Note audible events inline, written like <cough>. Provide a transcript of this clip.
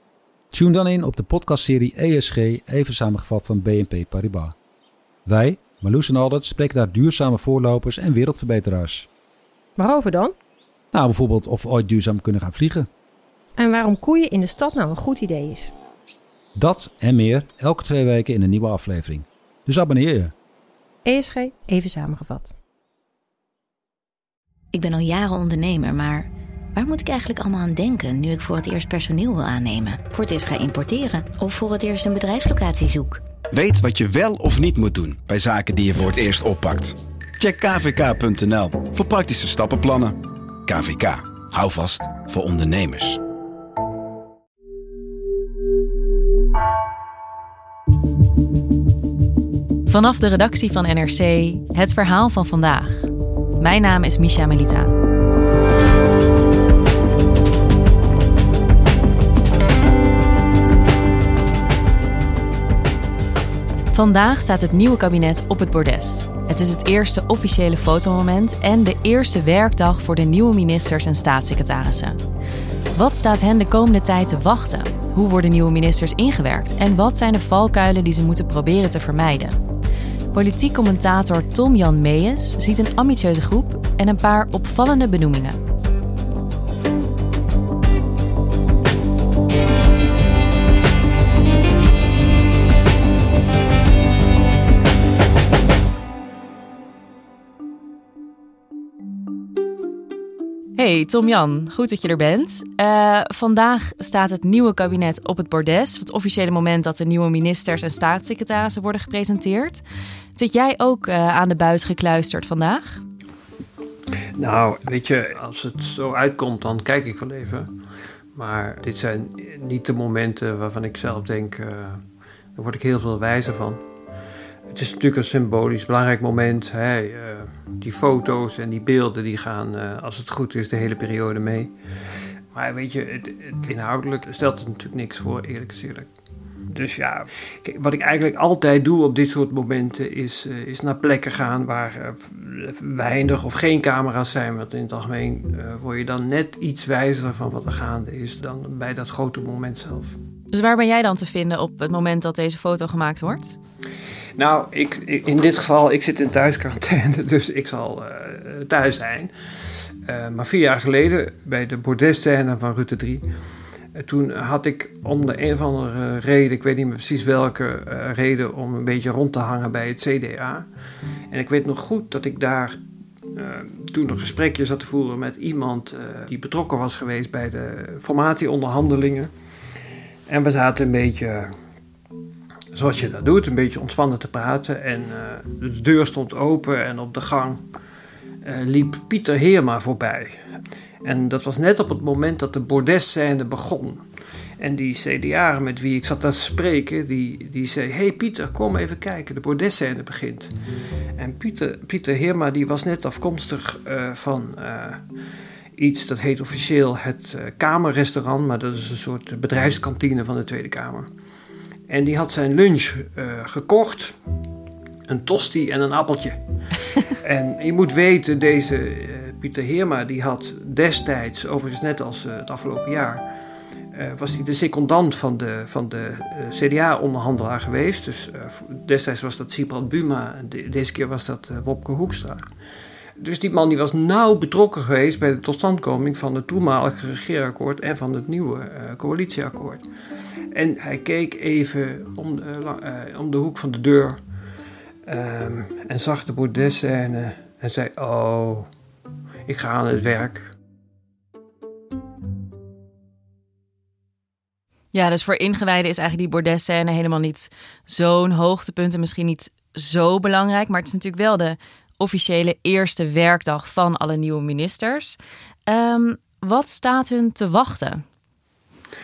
Tune dan in op de podcastserie ESG, even samengevat van BNP Paribas. Wij, Marloes en Aldert, spreken daar duurzame voorlopers en wereldverbeteraars. Waarover dan? Nou, bijvoorbeeld of we ooit duurzaam kunnen gaan vliegen. En waarom koeien in de stad nou een goed idee is? Dat en meer elke twee weken in een nieuwe aflevering. Dus abonneer je. ESG, even samengevat. Ik ben al jaren ondernemer, maar waar moet ik eigenlijk allemaal aan denken nu ik voor het eerst personeel wil aannemen, voor het eerst ga importeren of voor het eerst een bedrijfslocatie zoek? Weet wat je wel of niet moet doen bij zaken die je voor het eerst oppakt. Check kvk.nl voor praktische stappenplannen. KVK, hou vast voor ondernemers. Vanaf de redactie van NRC het verhaal van vandaag. Mijn naam is Misha Melita. Vandaag staat het nieuwe kabinet op het bordes. Het is het eerste officiële fotomoment en de eerste werkdag voor de nieuwe ministers en staatssecretarissen. Wat staat hen de komende tijd te wachten? Hoe worden nieuwe ministers ingewerkt? En wat zijn de valkuilen die ze moeten proberen te vermijden? Politiek commentator Tom-Jan Meijers ziet een ambitieuze groep en een paar opvallende benoemingen. Hey Tom-Jan, goed dat je er bent. Uh, vandaag staat het nieuwe kabinet op het bordes. Het officiële moment dat de nieuwe ministers en staatssecretarissen worden gepresenteerd. Zit jij ook uh, aan de buis gekluisterd vandaag? Nou, weet je, als het zo uitkomt, dan kijk ik wel even. Maar dit zijn niet de momenten waarvan ik zelf denk, uh, daar word ik heel veel wijzer van. Het is natuurlijk een symbolisch belangrijk moment. Uh, die foto's en die beelden die gaan, als het goed is, de hele periode mee. Maar weet je, het, inhoudelijk stelt het natuurlijk niks voor, eerlijk gezegd. Dus ja, wat ik eigenlijk altijd doe op dit soort momenten is, uh, is naar plekken gaan waar weinig of geen camera's zijn. Want in het algemeen word je dan net iets wijzer van wat er gaande is dan bij dat grote moment zelf. Dus waar ben jij dan te vinden op het moment dat deze foto gemaakt wordt? Nou, ik, in dit geval, ik zit in thuisquarantaine, <laughs> dus ik zal uh, thuis zijn. Uh, maar vier jaar geleden, bij de bordesscène van Rutte 3... Uh, toen had ik om de een of andere reden, ik weet niet meer precies welke reden... om een beetje rond te hangen bij het CDA. En ik weet nog goed dat ik daar toen een gesprekje zat te voeren... met iemand die betrokken was geweest bij de formatieonderhandelingen. En we zaten een beetje zoals je dat doet, een beetje ontspannen te praten. En de deur stond open en op de gang liep Pieter Heerma voorbij. En dat was net op het moment dat de bordesscène begon. En die CDA met wie ik zat te spreken, die, die zei... hey Pieter, kom even kijken, de bordesscène begint. En Pieter, Pieter Heerma die was net afkomstig uh, van iets dat heet officieel het Kamerrestaurant... maar dat is een soort bedrijfskantine van de Tweede Kamer. En die had zijn lunch gekocht. Een tosti en een appeltje. En je moet weten, deze uh, Pieter Heerma, die had destijds, overigens net als uh, het afgelopen jaar, was hij de secondant van de, van de CDA-onderhandelaar geweest. Dus destijds was dat Siprat Buma en de, deze keer was dat Wopke Hoekstra. Dus die man die was nauw betrokken geweest bij de totstandkoming van het toenmalige regeerakkoord en van het nieuwe coalitieakkoord. En hij keek even om om de hoek van de deur um, en zag de bordesscène en zei: Oh, ik ga aan het werk. Ja, dus voor ingewijden is eigenlijk die bordesscène helemaal niet zo'n hoogtepunt en misschien niet zo belangrijk. Maar het is natuurlijk wel de officiële eerste werkdag van alle nieuwe ministers. Um, wat staat hun te wachten?